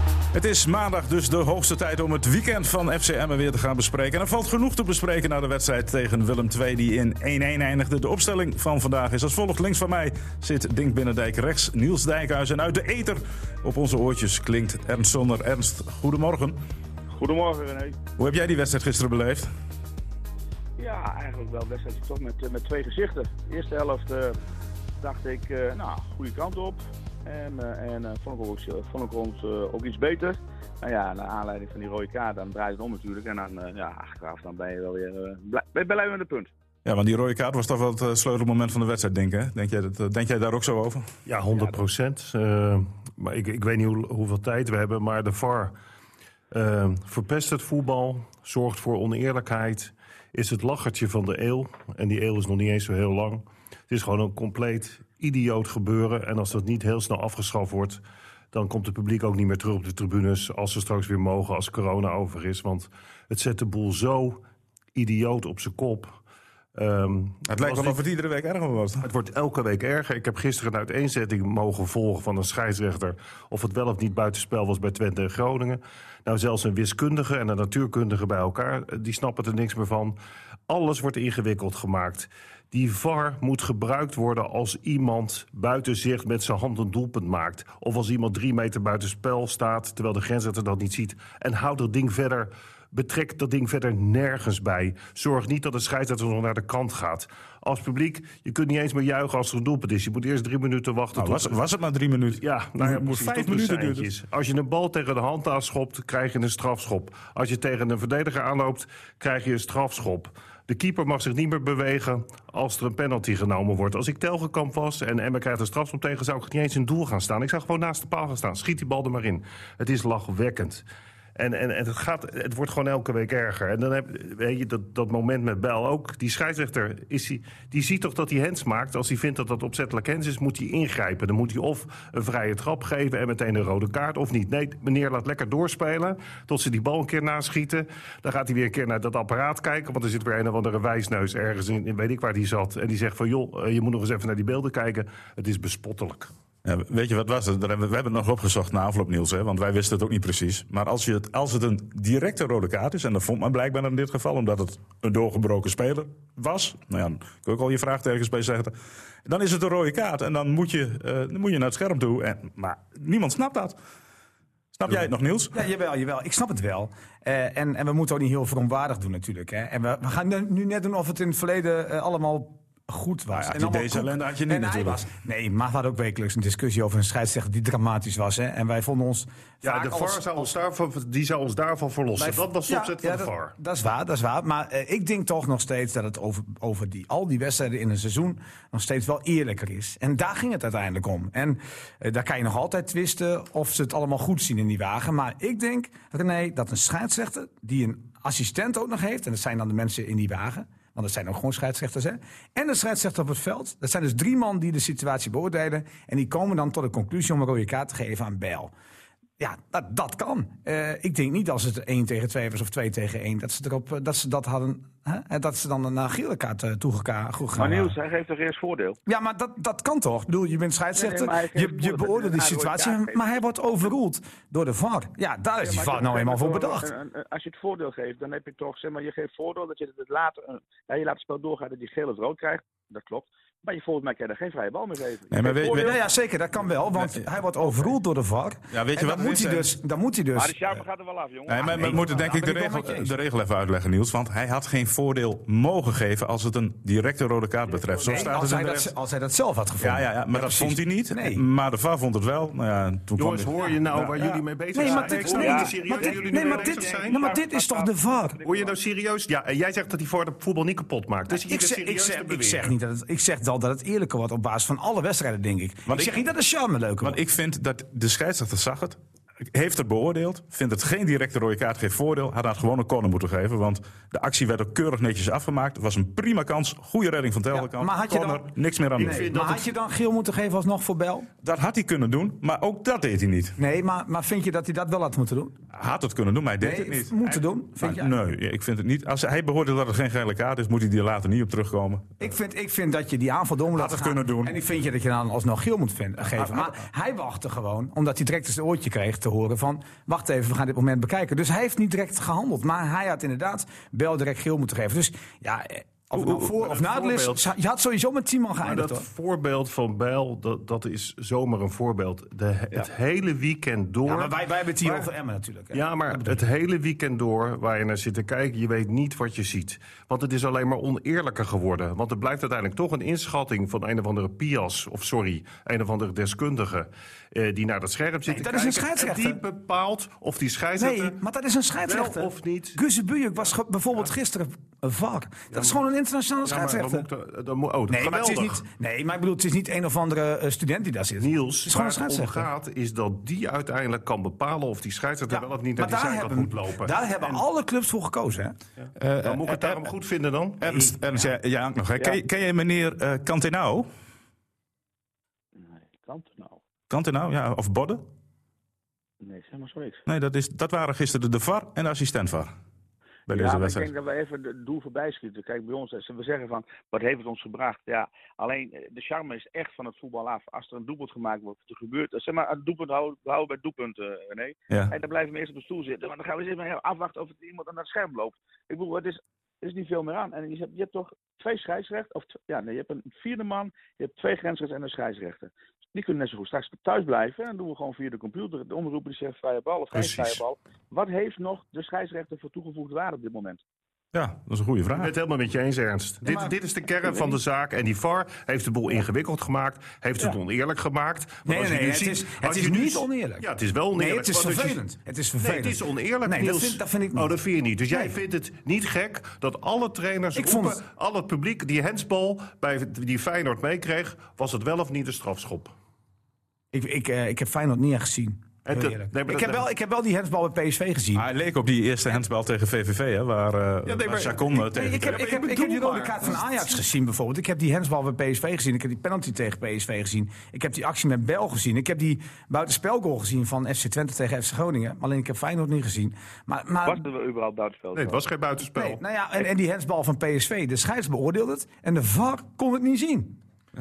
Het is maandag dus de hoogste tijd om het weekend van FC Emmen weer te gaan bespreken. En er valt genoeg te bespreken na de wedstrijd tegen Willem II die in 1-1 eindigde. De opstelling van vandaag is als volgt. Links van mij zit Dink Binnendijk, rechts Niels Dijkhuis. En uit de ether op onze oortjes klinkt Ernst Zonder. Ernst, goedemorgen. Goedemorgen René. Hoe heb jij die wedstrijd gisteren beleefd? Ja, eigenlijk wel een wedstrijdje toch met, eh, met twee gezichten. De eerste helft eh, dacht ik, eh, nou, goede kant op. En, eh, en eh, vond, ik ook, iets- vond ik ons eh, ook iets beter. Nou ja, naar aanleiding van die rode kaart, dan draait het om natuurlijk. En dan, eh, ja, achteraf dan ben je wel weer eh, blij, ben je blij met het punt. Ja, want die rode kaart was toch wel het eh, sleutelmoment van de wedstrijd, denk ik. hè? Denk jij, dat, eh, denk jij daar ook zo over? Ja, 100 procent. Eh, maar ik, ik weet niet hoe, hoeveel tijd we hebben, maar de VAR eh, verpest het voetbal, zorgt voor oneerlijkheid, is het lachertje van de eeuw. En die eeuw is nog niet eens zo heel lang. Het is gewoon een compleet idioot gebeuren. En als dat niet heel snel afgeschaft wordt, dan komt het publiek ook niet meer terug op de tribunes als ze straks weer mogen, als corona over is. Want het zet de boel zo idioot op zijn kop. Ehm, Het als lijkt wel dit- of het iedere week erger wordt. het wordt elke week erger. Ik heb gisteren een uiteenzetting mogen volgen van een scheidsrechter. Of het wel of niet buitenspel was bij Twente en Groningen. Nou, zelfs een wiskundige en een natuurkundige bij elkaar, eh, die snappen er niks meer van. Alles wordt ingewikkeld gemaakt. Die VAR moet gebruikt worden als iemand buiten zicht met zijn hand een doelpunt maakt. Of als iemand drie meter buitenspel staat, terwijl de grensrechter dat niet ziet. En houdt dat ding verder Betrek dat ding verder nergens bij. Zorg niet dat de scheidsrechter nog naar de kant gaat. Als publiek, je kunt niet eens meer juichen als er een doelpunt is. Je moet eerst drie minuten wachten. Nou, tot- was, was het maar drie minuten? ja, nou ja, Moet precies, vijf tot de minuten duurde. seintjes. Als je een bal tegen de hand aanschopt, krijg je een strafschop. Als je tegen een verdediger aanloopt, krijg je een strafschop. De keeper mag zich niet meer bewegen als er een penalty genomen wordt. Als ik Telgekamp was en Emma krijgt een strafschop tegen... zou ik niet eens in het doel gaan staan. Ik zou gewoon naast de paal gaan staan. Schiet die bal er maar in. Het is lachwekkend. En, en, en het, gaat, het wordt gewoon elke week erger. En dan heb weet je dat, dat moment met Bel ook. Die scheidsrechter, is die, die ziet toch dat hij hands maakt. Als hij vindt dat dat opzettelijk hands is, moet hij ingrijpen. Dan moet hij of een vrije trap geven en meteen een rode kaart of niet. Nee, meneer laat lekker doorspelen tot ze die bal een keer naschieten. Dan gaat hij weer een keer naar dat apparaat kijken. Want er zit weer een of andere wijsneus ergens in, in weet ik waar die zat. En die zegt van joh, eh, je moet nog eens even naar die beelden kijken. Het is bespottelijk. Ja, weet je wat was het? Daar hebben We we hebben het nog opgezocht na afloop, Niels. Hè? Want wij wisten het ook niet precies. Maar als, je het, als het een directe rode kaart is... en dat vond men blijkbaar in dit geval... omdat het een doorgebroken speler was... nou ja, dan kun je ook al je vraagtekens bij zeggen... dan is het een rode kaart en dan moet je, eh, dan moet je naar het scherm toe. En, maar niemand snapt dat. Snap jij het nog, Niels? Ja, jawel, jawel. Ik snap het wel. Eh, en, en we moeten ook niet heel verontwaardigd doen natuurlijk. Hè. En we, we gaan nu- nu net doen of het in het verleden eh, allemaal goed was. Nou ja, die en allemaal deze koek ellende had je niet en ei natuurlijk. Was. Nee, maar we hadden ook wekelijks een discussie over een scheidsrechter die dramatisch was. Hè. En wij vonden ons Ja, vaak de als- VAR zou ons daarvan, die zou ons daarvan verlossen. wij- Dat was de Ja, opzet ja, van de dat- VAR. Dat is waar, dat is waar. Maar eh, ik denk toch nog steeds dat het over, over die, al die wedstrijden in een seizoen nog steeds wel eerlijker is. En daar ging het uiteindelijk om. En eh, daar kan je nog altijd twisten of ze het allemaal goed zien in die wagen. Maar ik denk, René, dat een scheidsrechter die een assistent ook nog heeft, en dat zijn dan de mensen in die wagen. Want dat zijn ook gewoon scheidsrechters. Hè? En een scheidsrechter op het veld. Dat zijn dus drie man die de situatie beoordelen. En die komen dan tot de conclusie om een rode kaart te geven aan Bijl. Ja, dat, dat kan. Eh, ik denk niet als het 1 tegen 2 was of 2 tegen 1, dat ze, erop, eh, dat, ze dat hadden. Hè? En Dat ze dan een uh, gele kaart eh, toegeka- Maar toegegaan Niels, waren. hij geeft toch eerst voordeel? Ja, maar dat, dat kan toch? Ik bedoel, je bent scheidsrechter, Nee, nee, maar hij je, geeft je voor- beoordeelt die hij wordt situatie, daar- maar hij wordt overroeld door de VAR. Ja, daar is die Maar VAR nou dat- eenmaal voor dat- bedacht. eh, een- een- als je het voordeel geeft, dan heb je toch, zeg maar, je geeft voordeel dat je het later, eh, ja, je laat het spel doorgaan dat die geel of rood krijgt. Dat klopt. Maar je volgens mij kan je daar geen vrije bal meer geven. Je maar geeft weet- voordeel. Ja, ja, zeker, dat kan wel, want hij wordt overroeld door de VAR. Ja, weet je en wat dan het moet, is, hij hè? dus, dan moet hij dus. Maar de charme gaat er wel af, jongen. eh, Nee, maar nee, we moeten nou, denk ik de daar ben ik wel met je regel, eens. de regel even uitleggen, Niels. Want hij had geen voordeel mogen geven als het een directe rode kaart betreft. Zo Nee, staat als, het in hij de dat, regel. als hij dat zelf had gevonden. Ja, ja, ja, maar dat precies. vond hij niet. Nee. Maar de VAR vond het wel. Nou ja, toen kwam Jongens, dit. hoor je nou waar jullie mee bezig zijn? Nee, maar dit, Hoor nee, je nou maar serieus dit- waar jullie nee, mee maar bezig dit, zijn? nee, maar dit is toch de VAR? Hoor je nou serieus? Ja, en jij zegt dat die voor de voetbal niet kapot maakt. Dus Ik zeg, ik, zeg, ik, zeg niet dat het, ik zeg al dat het eerlijker wordt op basis van alle wedstrijden, denk ik. Want ik zeg ik- niet dat de charme leuker Want wordt. ik vind dat de scheidsrechter zag het. heeft het beoordeeld, vindt het geen directe rode kaart, geen voordeel. Had dat gewoon een corner moeten geven, want de actie werd ook keurig netjes afgemaakt. Het was een prima kans, goede redding van Telkamp. Ja, maar had je corner, dan- niks meer aan doen. vind Nee, dat maar had het- je dan geel moeten geven alsnog voor Bel? Dat had hij kunnen doen, maar ook dat deed hij niet. Nee, maar, maar vind je dat hij dat wel had moeten doen? Had het kunnen doen, maar hij deed Nee, het niet. moeten doen, vind Maar je? nee, ik vind het niet. Als hij behoorde dat het geen gele kaart is, moet hij er later niet op terugkomen. Ik vind, ik vind dat je die aanval door moet Had laten het gaan. kunnen doen. En ik vind je dat je dan alsnog geel moet vinden, geven. maar- Maar hij wachtte gewoon, omdat hij direct eens het oortje kreeg te horen van... wacht even, we gaan dit moment bekijken. Dus hij heeft niet direct gehandeld. Maar hij had inderdaad Bel direct geel moeten geven. Dus ja, eh, of het nou voor of het na het voorbeeld- is... Je had sowieso met 10 man Maar geëindigd, dat hoor. voorbeeld van Bijl, dat, dat is zomaar een voorbeeld. De, het hele weekend door. Ja, maar wij, wij hebben het hier Maar- over Emmen natuurlijk. hè. Ja, maar het hele weekend door waar je naar zit te kijken, je weet niet wat je ziet. Want het is alleen maar oneerlijker geworden. Want het blijft uiteindelijk toch een inschatting van een of andere Pias, of sorry, een of andere deskundige, eh, die naar dat scherm zit. Nee, te dat is een kijken. En scheidsrechter. Die bepaalt of die scheidsrechter. Nee, maar dat is een scheidsrechter. Wel of niet? Guus Bujuk was ge- bijvoorbeeld gisteren een VAR. Dat is gewoon een internationale Ja, maar dan scheidsrechter. moet ik er- dan moet- oh, dat Nee maar, het is geweldig. niet, nee, maar ik bedoel, het is niet een of andere eh, student die daar zit. Niels, het is gewoon een waar het om scheidsrechter. gaat is dat die uiteindelijk kan bepalen of die scheidsrechter Ja, wel of niet naar maar die daar zijkant hebben, moet lopen. daar hebben eh, alle clubs voor gekozen. Hè? dan moet ik het daarom goed vinden dan. Ernst, Ernst jij, jij hangt nog. Hè? Ken, Ja. je- ken je meneer eh Cantenau? Nee, kan het nou? Cantenau, ja, of Bodde? Nee, zeg maar zo niks. Nee, dat, is, dat waren gisteren de VAR en de assistent VAR. Bij ja, deze maar ik wedstrijd. denk dat we even het doel voorbij schieten. Kijk, bij ons, eh, we zeggen van, wat heeft het ons gebracht? Ja, alleen eh, de charme is echt van het voetbal af. Als er een doelpunt gemaakt wordt, wat er gebeurt. eh, Zeg maar, het doelpunt houden, we houden bij het doelpunt, eh René. Ja. En dan blijven we eerst op de stoel zitten. Maar dan gaan we eens even afwachten of het iemand aan het scherm loopt. Ik bedoel, het is, er is niet veel meer aan. En je hebt, je hebt toch twee scheidsrechten. Of tw- ja, nee, je hebt een vierde man, je hebt twee grensrechters en een scheidsrechter. Dus Die kunnen net zo goed straks thuis blijven. En dan doen we gewoon via de computer. De omroeper die zegt vrije bal of geen Precies. vrije bal. Wat heeft nog de scheidsrechter voor toegevoegde waarde op dit moment? ja, dat is een goede Ik vraag. ben het helemaal met je eens, Ernst. maar- dit, dit is de kern van de zaak. En die VAR heeft de boel ingewikkeld gemaakt. Heeft het Ja. oneerlijk gemaakt. Want Nee, als je nee, nu het ziet- is- als het je is nu niet z- oneerlijk. Ja, het is wel oneerlijk. Nee, het is want als je- vervelend. Het is Nee, vervelend. het is oneerlijk, Nee, dat Niels. vind, dat vind ik niet. Oh, dat vind je niet. Dus jij Nee. vindt het niet gek dat alle trainers, Ik vond roepen, al het publiek, die handsbal bij, die Feyenoord meekreeg, was het wel of niet een strafschop? ik, ik, eh, ik heb Feyenoord niet echt gezien. En Heel te- eerlijk. nee, maar ik, dat- Ah, heb wel, ik heb wel die handsbal bij PSV gezien. Maar hij leek op die eerste handsbal tegen VVV, hè, waar, eh waar maar- Chacon eh, tegen ik, heb, ik, heb, ik heb die rode kaart van Ajax gezien bijvoorbeeld. Ik heb die hensbal bij PSV gezien. Ik heb die penalty tegen PSV gezien. Ik heb die actie met Bel gezien. Ik heb die buitenspelgoal gezien van FC Twente tegen FC Groningen. Alleen ik heb Feyenoord niet gezien. Maar, maar Was er überhaupt buitenspel? Nee, het was geen buitenspel. nee, nou ja, en, en die hensbal van PSV. De scheids beoordeelde het en de VAR kon het niet zien.